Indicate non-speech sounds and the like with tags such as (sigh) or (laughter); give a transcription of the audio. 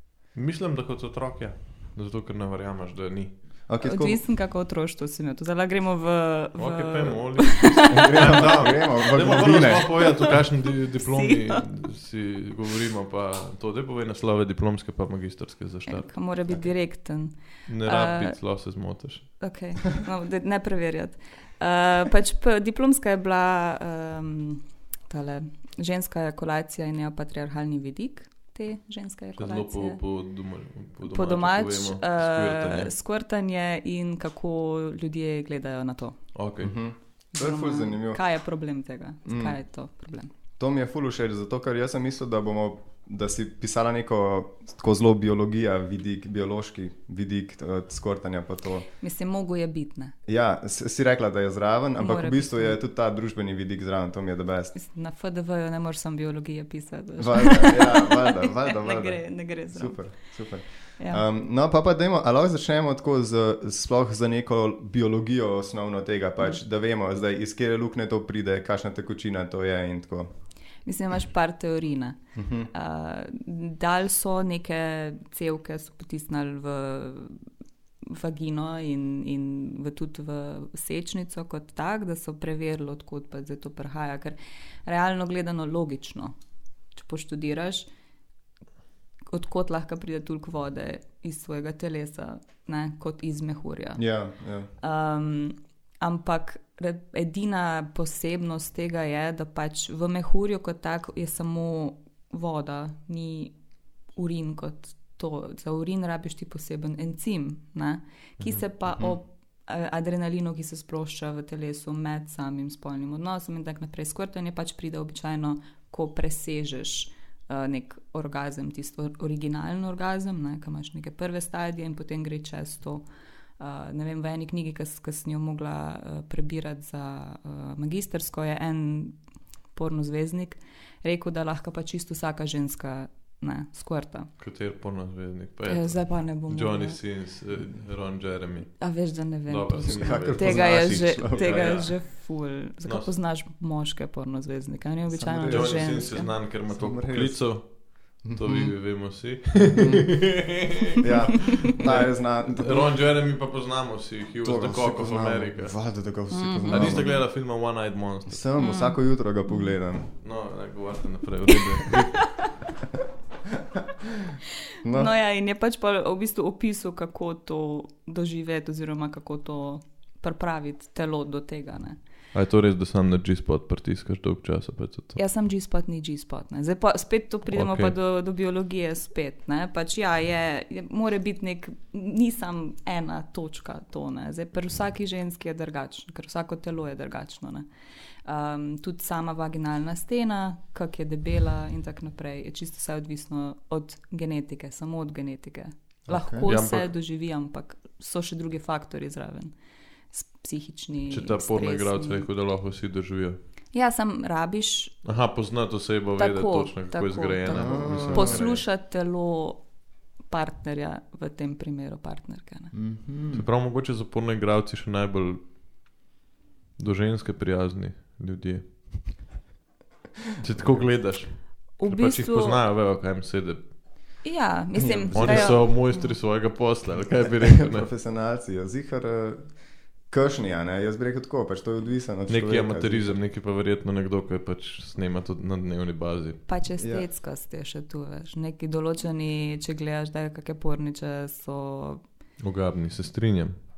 Mislim, da kot otrok je. Zato, ker ne verjameš, da ni. okay, tako, Odvisen, kako otroštvo si imel. To Zdaj lahko gremo v. v... Ok, pojmo, oli. gremo, tam, gremo, v (laughs) Dajmo prvo globine. sploh povedati, o kakšni di (laughs) diplomi si govorimo. Pa to, da povej naslove diplomske, pa magistrske za štart. Eka, mora biti direkten. Ne Eh, rabi biti, zelo se zmotiš. Okay. No, da ne preverjati. Uh, pač p, diplomska je bila um, tale, ženska ejakulacija in neopatriarhalni vidik te ženske Še zelo po, ejakulacije. po, doma, po ja. Po domač, domače povemo, uh, skvirtanje. skvrtanje in kako ljudje gledajo na to. Ok. Mhm. To je ful Oziroma, zanimivo. Kaj je problem tega? Mm. Mm. Kaj je to problem? To mi je ful všeč, zato ker jaz sem mislil, da bomo. Da si pisala neko tako zelo biologija, vidik, biološki vidik eh, skortanja. pa to. Mislim, mogo je biti. ne. Ja, s- si rekla, da je zraven, ampak Mora v bistvu biti. ja. je tudi ta družbeni vidik zraven, to mi je debes. (laughs) Mislim, Na FDV-ju ne moreš samo biologije pisati. veš. Valjda, ja, valjda, valjda, (laughs) ne valjda. gre, ne gre zraven. Super, super. Ja. Um, no, pa pa dajmo, ali lahko začnemo tako z, sploh za neko biologijo osnovno tega, pač, Mhm. da vemo, zdaj, iz kje luknje to pride, kakšna tekočina to je in tako. Mislim, imaš par teorij. ne. Uh, dal so neke cevke, so potisnili v vagino in, in v, tudi v sečnico kot tak, da so preverili, odkot pa zdaj to prihaja. Ker realno gledano logično, če poštudiraš, odkot lahko pride toliko vode iz svojega telesa, ne, kot iz mehurja. Ja, ja. Um, ampak re- edina posebnost tega je, da pač v mehurju kot tak je samo voda, ni urin kot to. Za urin rabiš ti poseben encim, ne? ki se pa ob eh, adrenalinu, ki se sprošča v telesu med samim spolnim odnosom in tako naprej, skrtanje pač pride običajno, ko presežeš. eh, Nek orgazem, tisto or- originalen orgazem, ne, ki imaš neke prve stadije, in potem gre čez to Uh, ne vem, v eni knjigi, ki s- ki sem jo mogla uh, prebirati za uh, magistersko, je en porno zvezdnik rekel, da lahko pa čisto vsaka ženska ne, skvrta. Kater porno zvezdnik? Pa E, je to. zdaj pa ne bom. Johnny mogla. Sins, eh, Ron Jeremy. A veš, da ne vem. Dobro, točno. se mi Kakor zdi. (laughs) Tega je Poznaš že, človeka, tega je ja. že ful. Zakaj No. poznaš moške porno zvezdnike? Oni običajno res. že Johnny Johnny Sins je ženske. znan, ker ima Samo toliko res. Mhm. klicev. To vi vemo vsi. ja, ta je znan. (laughs) Ron Jeremy pa poznamo vsi, He was the cock of America. Vlada, da ga vsi Mm. poznamo. A niste gledali filma One Eyed Monster? Sem, Mm. vsako jutro ga pogledam. No, ne govorite naprej, v (laughs) redu. No, No, ja, in je pač pa v bistvu opisal, kako to doživeti, oziroma kako to pripraviti telo do tega. Ne. A je to res, da sam na G-spot pritiskaš dolg časa? pa je to to? Jaz sem Ja, G-spot, ni G-spot. ne. Zdaj pa spet tu pridemo Okej. okay. pa do, do biologije. Spet, ne. pač, ja, je, je, more biti nek, nisem ena točka to. ne. Zdaj, pri vsaki ženski je drugačno, ker vsako telo je drugačno. ne. Um, tudi sama vaginalna stena, kak je debela in tako naprej, je čisto vse odvisno od genetike, samo od genetike. Lahko Ja, ja, ampak- se doživi, ampak so še drugi faktori zraven. S- Psihični. Če ta porno stresni. igralec rekel, da lahko vsi doživijo. Ja, sam rabiš Aha, poznati osebo, vedeti Tako, točno, kako je tako, zgrajena. tako. mislim, zgrajena. poslušati telo partnerja, v tem primeru partnerke. Ne? Čeprav mogoče za porno igralci še najbolj do ženske prijazni ljudje. Če tako gledaš, V ker pač jih bistvu, poznajo, vejo, kaj jim sedi. ja, mislim, Oni vejo- so mojstri svojega posla, ali kaj (laughs) bi rekel. Ne? profesionalci, ja, zihar, kršnija, ne, jaz bi rekel tako, pač to je odvisno od Neki človeka. ja. amaterizem, neki pa verjetno nekdo, ki pač snema to na dnevni bazi. Pač estetskost je še tu, veš. Neki določeni, če gledaš, da je kakšne porniče, so, Ogabni, se strinjam.